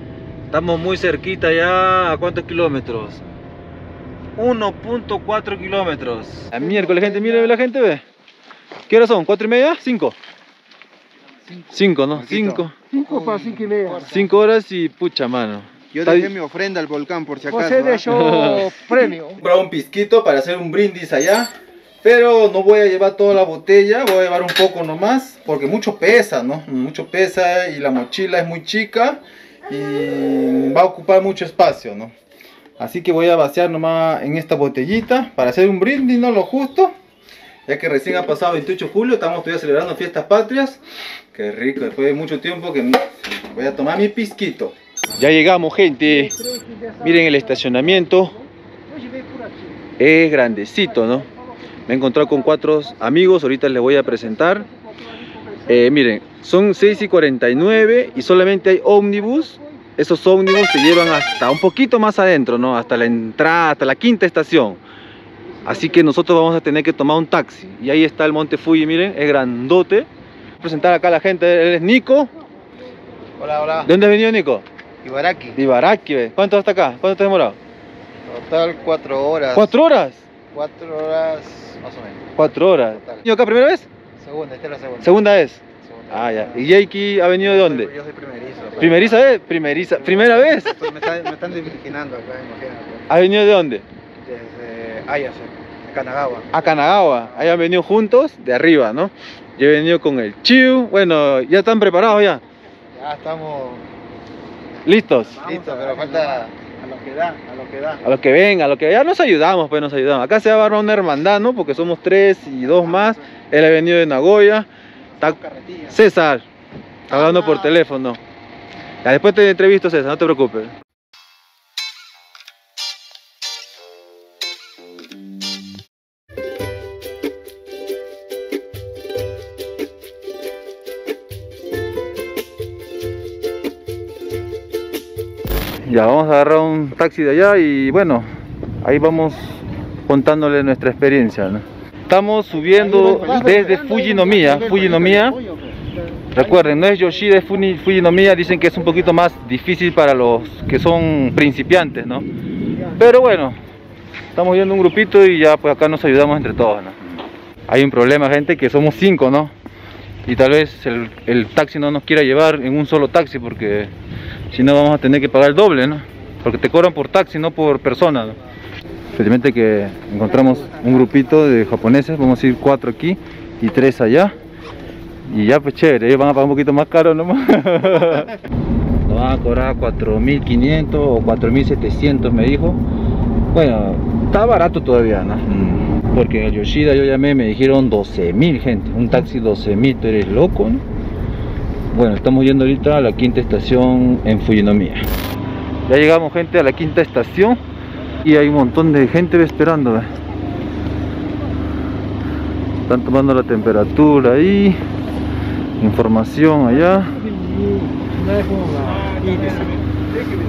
Estamos muy cerquita ya, ¿a cuántos kilómetros? 1.4 kilómetros. A miércoles, gente, mírenme la gente, ve. ¿Qué horas son? ¿Cuatro y media? ¿Cinco? Cinco, ¿no? Cinco. Cinco para cinco y media. Cinco horas y pucha, mano. Yo dejé mi ofrenda al volcán por si acaso. José ¿ah? dejó premio. comprar un pisquito para hacer un brindis allá. Pero no voy a llevar toda la botella, voy a llevar un poco nomás, porque mucho pesa, ¿no? Mucho pesa y la mochila es muy chica y va a ocupar mucho espacio, ¿no? Así que voy a vaciar nomás en esta botellita para hacer un brindis, ¿no? Lo justo. Ya que recién ha pasado 28 de julio, estamos todavía celebrando fiestas patrias. Qué rico, después de mucho tiempo que voy a tomar mi pisquito. Ya llegamos, gente. Miren el estacionamiento. Es grandecito, ¿no? Me he encontrado con cuatro amigos, ahorita les voy a presentar. Eh, miren, son 6 y 49 y solamente hay ómnibus. Esos ómnibus te llevan hasta un poquito más adentro, ¿no? Hasta la entrada, hasta la quinta estación. Así que nosotros vamos a tener que tomar un taxi. Y ahí está el Monte Fuji, miren, es grandote. Voy a presentar acá a la gente, él es Nico. Hola, hola. ¿De dónde has venido, Nico? Ibaraki. Ibaraki, ve. ¿Cuánto hasta acá? ¿Cuánto te has demorado? Total cuatro horas. ¿Cuatro horas? Cuatro horas más o menos. Cuatro horas. Total. ¿Y acá primera vez? Segunda, esta es la segunda. Segunda vez. Segunda. Ah, ya. ¿Y Jakey ha venido de dónde? Yo soy primerizo. pero- ¿Primeriza vez? Primeriza. ¿Primera vez? Pues me, están, me están acá, imagínate. ¿Ha venido de dónde? Desde Ayase, Kanagawa. A Kanagawa. Ahí han venido juntos, de arriba, ¿no? Yo he venido con el Chiu. Bueno, ya están preparados ya. Ya estamos Listos. listos, pero falta que da, a lo que da. A lo que venga, a lo que ya nos ayudamos, pues nos ayudamos. Acá se va a armar una hermandad, ¿no? Porque somos tres y dos más. Él ha venido de Nagoya. Está. César, hablando por teléfono. Ya, después te entrevisto, César, no te preocupes. Ya, vamos a agarrar un taxi de allá y bueno, ahí vamos contándole nuestra experiencia. ¿no? Estamos subiendo desde Fujinomiya. Fujinomiya Recuerden, no es Yoshida, es Fujinomiya, dicen que es un poquito más difícil para los que son principiantes, ¿no? Pero bueno, estamos viendo un grupito y ya pues acá nos ayudamos entre todos, ¿no? Hay un problema, gente, que somos cinco, ¿no? Y tal vez el, el taxi no nos quiera llevar en un solo taxi porque si no vamos a tener que pagar el doble, ¿no? Porque te cobran por taxi, no por persona, ¿no? Felizmente que encontramos un grupito de japoneses, vamos a ir cuatro aquí y tres allá. Y ya pues chévere, ellos van a pagar un poquito más caro nomás. Nos van a cobrar 4.500 o 4.700 me dijo. Bueno, está barato todavía, ¿no? Porque en el Yoshida yo llamé me dijeron 12.000 gente. Un taxi 12.000, tú eres loco, ¿no? Bueno, estamos yendo ahorita a la quinta estación en Fujinomiya. Ya llegamos gente a la quinta estación y hay un montón de gente esperando. Están tomando la temperatura ahí, información allá.